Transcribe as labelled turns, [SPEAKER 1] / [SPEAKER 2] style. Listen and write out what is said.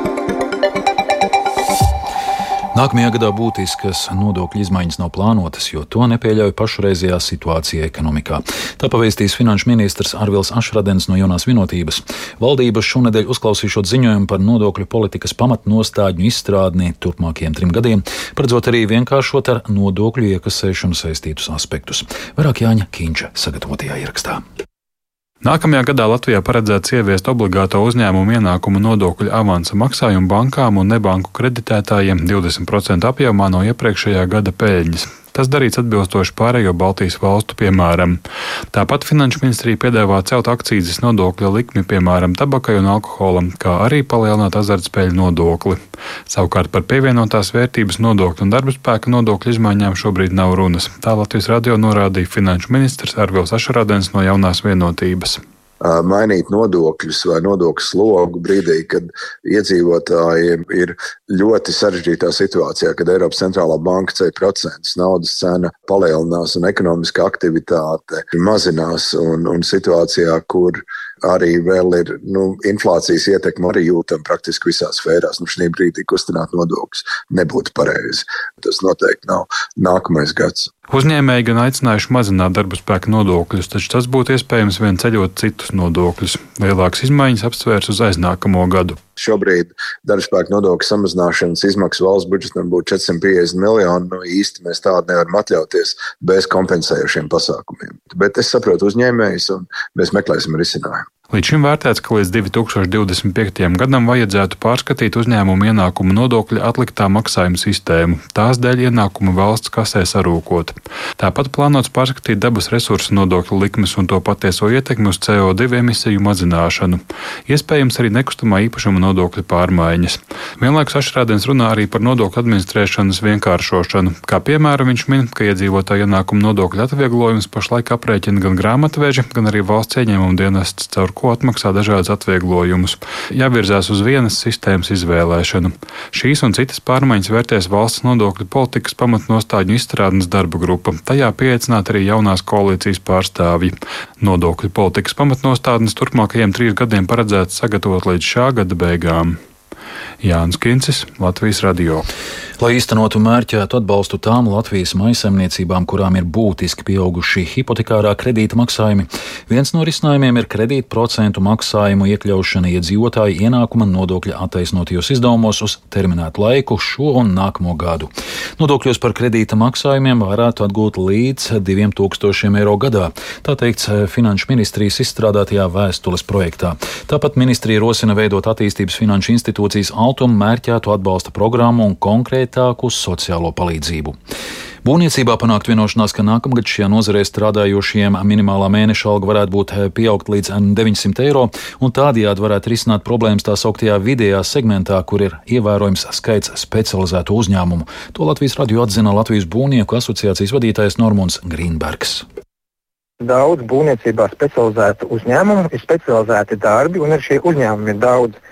[SPEAKER 1] Nākamajā gadā būtiskas nodokļu izmaiņas nav plānotas, jo to nepieļauj pašreizējā situācija ekonomikā. Tā pavēstīs finanšu ministrs Arvils Ašradens no jaunās vienotības. Valdība šonadēļ uzklausīšot ziņojumu par nodokļu politikas pamatnostādņu izstrādni turpmākajiem trim gadiem, paredzot arī vienkāršot ar nodokļu iekasēšanu saistītus aspektus. Vairāk Jāņa Kīņša sagatavotajā ierakstā.
[SPEAKER 2] Nākamajā gadā Latvijā paredzēts ieviest obligāto uzņēmumu ienākumu nodokļu avansa maksājumu bankām un nebanku kreditētājiem 20% apjomā no iepriekšējā gada peļņas. Tas darīts atbilstoši pārējo Baltijas valstu piemēram. Tāpat Finanšu ministrija piedāvā celt akcijas nodokļa likmi, piemēram, tabakai un alkoholam, kā arī palielināt azartspēļu nodokli. Savukārt par pievienotās vērtības nodokļu un darba spēka nodokļu izmaiņām šobrīd nav runas. Tā Latvijas radio norādīja finanšu ministrs Arvils Ašarādens no jaunās vienotības
[SPEAKER 3] mainīt nodokļus vai nodokļu slogu brīdī, kad iedzīvotājiem ir ļoti sarežģītā situācijā, kad Eiropas centrālā banka ceļ procentus, naudas cena palielinās un ekonomiskā aktivitāte mazinās un, un situācijā, kur arī vēl ir nu, inflācijas ietekme arī jūtama praktiski visās sfērās. Nu, šī brīdī kustināt nodokļus nebūtu pareizi. Tas noteikti nav nākamais gads.
[SPEAKER 2] Uzņēmēji gan aicinājuši mazināt darba spēka nodokļus, taču tas būtu iespējams vien ceļot citus nodokļus. Lielākas izmaiņas apsvērs uz aiznākamo gadu.
[SPEAKER 3] Šobrīd darbspēka nodokļu samazināšanas izmaksas valsts budžetam būtu 450 miljoni. Nu, īsti mēs tādu nevaram atļauties bez kompensējošiem pasākumiem. Bet es saprotu uzņēmējus, un mēs meklēsim risinājumu.
[SPEAKER 2] Līdz šim vērtēts, ka līdz 2025. gadam vajadzētu pārskatīt uzņēmumu ienākumu nodokļa atliktā maksājuma sistēmu. Tās dēļ ienākumu valsts kasē sarūkot. Tāpat plānots pārskatīt dabas resursu nodokļu likmes un to patieso ietekmi uz CO2 emisiju mazināšanu. Iespējams arī nekustamā īpašuma nodokļa pārmaiņas. Vienlaikus Ašrādens runā arī par nodokļu administrēšanas vienkāršošanu. Kā piemēram, viņš min, ka iedzīvotāja ienākuma nodokļa atvieglojums pašlaik aprēķina gan grāmatveži, gan arī valsts ieņēmuma dienests caur ko atmaksā dažādus atvieglojumus. Jāvirzās uz vienas sistēmas izvēlēšanu. Šīs un citas pārmaiņas vērtēs valsts nodokļu politikas pamatnostādņu izstrādes darba grupa. Tajā pieaicināt arī jaunās koalīcijas pārstāvji. Nodokļu politikas pamatnostādnes turpmākajiem trīs gadiem paredzēts sagatavot līdz šā gada beigām. Jānis Kincis, Latvijas Radio.
[SPEAKER 1] Lai īstenotu mērķētu atbalstu tām Latvijas maisaimniecībām, kurām ir būtiski pieauguši hipotekārā kredīta maksājumi, viens no risinājumiem ir kredīta procentu maksājumu iekļaušana iedzīvotāju ienākuma nodokļa attaisnotajos izdevumos uz terminētu laiku šo un nākamo gadu. Nodokļos par kredīta maksājumiem varētu atgūt līdz 2000 eiro gadā, tā teikts Finanšu ministrijas izstrādātajā vēstules projektā. Tāpat ministrija rosina veidot attīstības finanšu institūcijas altumu mērķētu atbalsta programmu un konkrētāku sociālo palīdzību. Būvniecībā panākt vienošanās, ka nākamgad šajā nozarē strādājošiem minimālā mēneša alga varētu būt pieaugt līdz 900 eiro, un tādējādi varētu risināt problēmas tā sauktajā vidējā segmentā, kur ir ievērojams skaits specializētu uzņēmumu. To Latvijas radio atzina Latvijas būvnieku asociācijas vadītājs Normons Grīnbergs.
[SPEAKER 4] Daudz būvniecībā specializētu uzņēmumu, ir specializēti darbi, un arī šie uzņēmumi ir daudz.